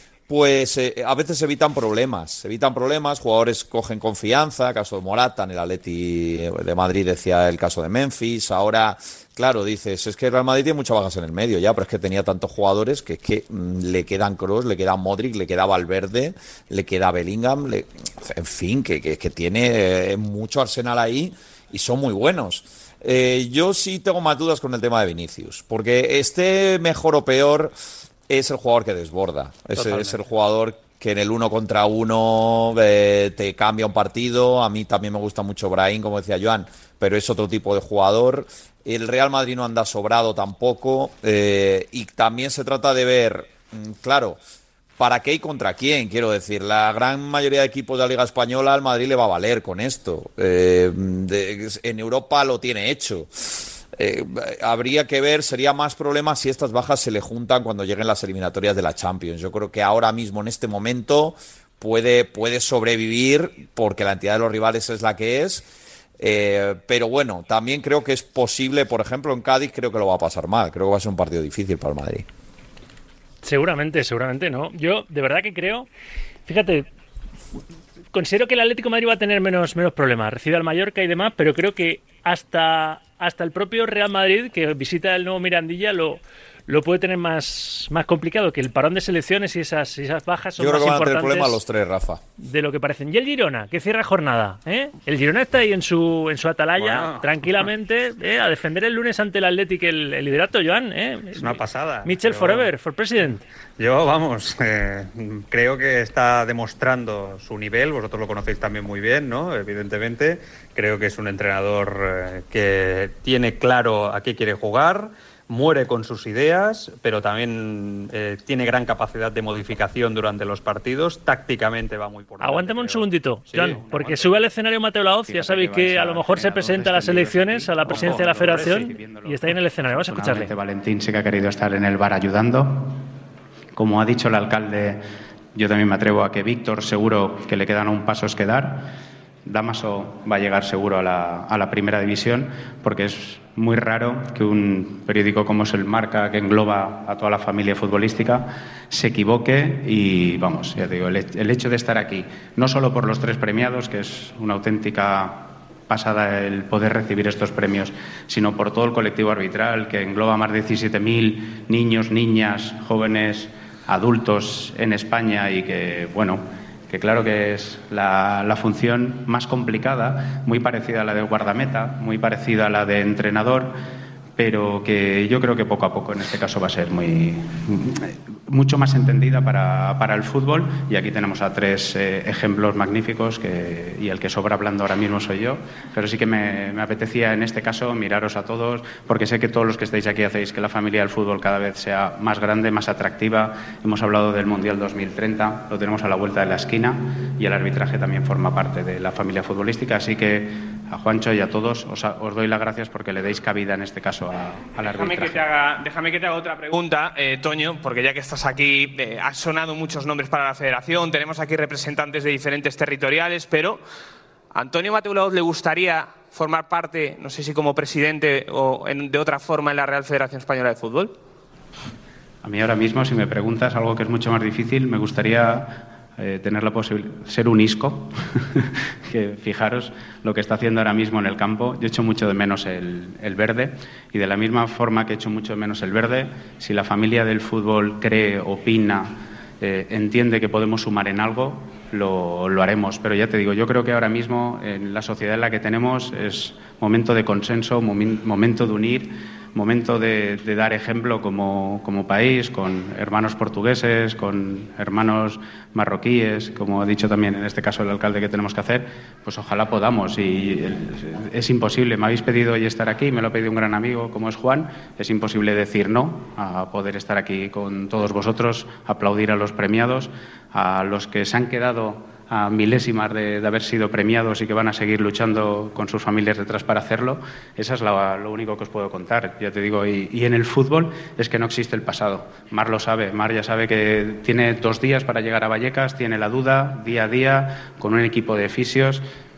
pues eh, a veces evitan problemas, evitan problemas, jugadores cogen confianza, caso de Morata en el Atleti de Madrid decía el caso de Memphis, ahora, claro, dices, es que Real Madrid tiene muchas bajas en el medio ya, pero es que tenía tantos jugadores que es que mm, le quedan Kroos, le queda Modric, le queda Valverde, le queda Bellingham, en fin, que, que, tiene eh, mucho arsenal ahí y son muy buenos. Eh, yo sí tengo más dudas con el tema de Vinicius, porque esté mejor o peor es el jugador que desborda. Es, es, el jugador que en el uno contra uno eh, te cambia un partido. A mí también me gusta mucho Brahim, como decía Joan, pero es otro tipo de jugador. El Real Madrid no anda sobrado tampoco. Eh, y también se trata de ver, mm, claro, para qué y contra quién, quiero decir. La gran mayoría de equipos de la Liga Española al Madrid le va a valer con esto. Eh, en Europa lo tiene hecho. Eh, habría que ver, sería más problema si estas bajas se le juntan cuando lleguen las eliminatorias de la Champions. Yo creo que ahora mismo, en este momento, puede, puede sobrevivir porque la entidad de los rivales es la que es. Eh, pero bueno, también creo que es posible, por ejemplo, en Cádiz creo que lo va a pasar mal. Creo que va a ser un partido difícil para el Madrid. Seguramente, seguramente no. Yo de verdad que creo, fíjate, considero que el Atlético Madrid va a tener menos, menos problemas. Recibe al Mallorca y demás, pero creo que hasta, hasta el propio Real Madrid, que visita el nuevo Mirandilla, lo, lo puede tener más, más complicado, que el parón de selecciones y esas, esas bajas son Yo creo que van a tener problemas los tres, Rafa. De lo que parecen. Y el Girona, que cierra jornada. ¿eh? El Girona está ahí en su, en su atalaya, tranquilamente, ¿eh? a defender el lunes ante el Athletic el, liderato, Joan. ¿eh? Es una pasada. Mitchell Forever, for President. Yo, vamos, eh, creo que está demostrando su nivel, vosotros lo conocéis también muy bien, ¿no? Evidentemente, creo que es un entrenador que tiene claro a qué quiere jugar muere con sus ideas, pero también eh, tiene gran capacidad de modificación durante los partidos. Tácticamente va muy por Aguántame un segundito, John, porque sube al escenario Mateo Laoz. Ya sabéis que a lo mejor se presenta a las elecciones, a la presidencia de la federación y está ahí en el escenario. Vamos a escucharle. Valentín sí que ha querido estar en el bar ayudando. Como ha dicho el alcalde, yo también me atrevo a que Víctor seguro que le quedan un pasos que dar. Damaso va a llegar seguro a la, a la primera división porque es muy raro que un periódico como es el Marca, que engloba a toda la familia futbolística, se equivoque y, vamos, ya digo, el, hecho de estar aquí, no solo por los tres premiados, que es una auténtica pasada el poder recibir estos premios, sino por todo el colectivo arbitral que engloba más de 17.000 niños, niñas, jóvenes, adultos en España y que, bueno, que claro que es la, función más complicada, muy parecida a la de guardameta, muy parecida a la de entrenador, pero que yo creo que poco a poco en este caso va a ser mucho más entendida para, el fútbol. Y aquí tenemos a tres eh, ejemplos magníficos y el que sobra hablando ahora mismo soy yo, pero sí que me, me, apetecía en este caso miraros a todos porque sé que todos los que estáis aquí hacéis que la familia del fútbol cada vez sea más grande, más atractiva. Hemos hablado del Mundial 2030, lo tenemos a la vuelta de la esquina y el arbitraje también forma parte de la familia futbolística, así que a Juancho y a todos os, doy las gracias porque le deis cabida en este caso a, al déjame que, te haga, déjame que te haga otra pregunta, eh, Toño, porque ya que estás aquí, eh, has sonado muchos nombres para la federación, tenemos aquí representantes de diferentes territoriales, pero ¿a Antonio Mateo le gustaría formar parte, no sé si como presidente o de otra forma en la Real Federación Española de Fútbol? A mí ahora mismo, si me preguntas algo que es mucho más difícil, me gustaría eh, tener la posibilidad, ser un isco, que fijaros lo que está haciendo ahora mismo en el campo. Yo echo mucho de menos el, verde y de la misma forma que echo mucho de menos el verde, si la familia del fútbol cree, opina, eh, entiende que podemos sumar en algo, lo, lo, haremos. Pero ya te digo, yo creo que ahora mismo en la sociedad en la que tenemos es momento de consenso, momento de unir momento de, dar ejemplo como, país, con hermanos portugueses, con hermanos marroquíes, como ha dicho también en este caso el alcalde que tenemos que hacer, pues ojalá podamos. Y es imposible, me habéis pedido hoy estar aquí, me lo ha pedido un gran amigo como es Juan, es imposible decir no a poder estar aquí con todos vosotros, aplaudir a los premiados, a los que se han quedado a milésimas de, haber sido premiados y que van a seguir luchando con sus familias detrás para hacerlo. Eso es lo único que os puedo contar, ya te digo. Y, y, en el fútbol es que no existe el pasado. Mar lo sabe. Mar ya sabe que tiene dos días para llegar a Vallecas, tiene la duda día a día con un equipo de fisios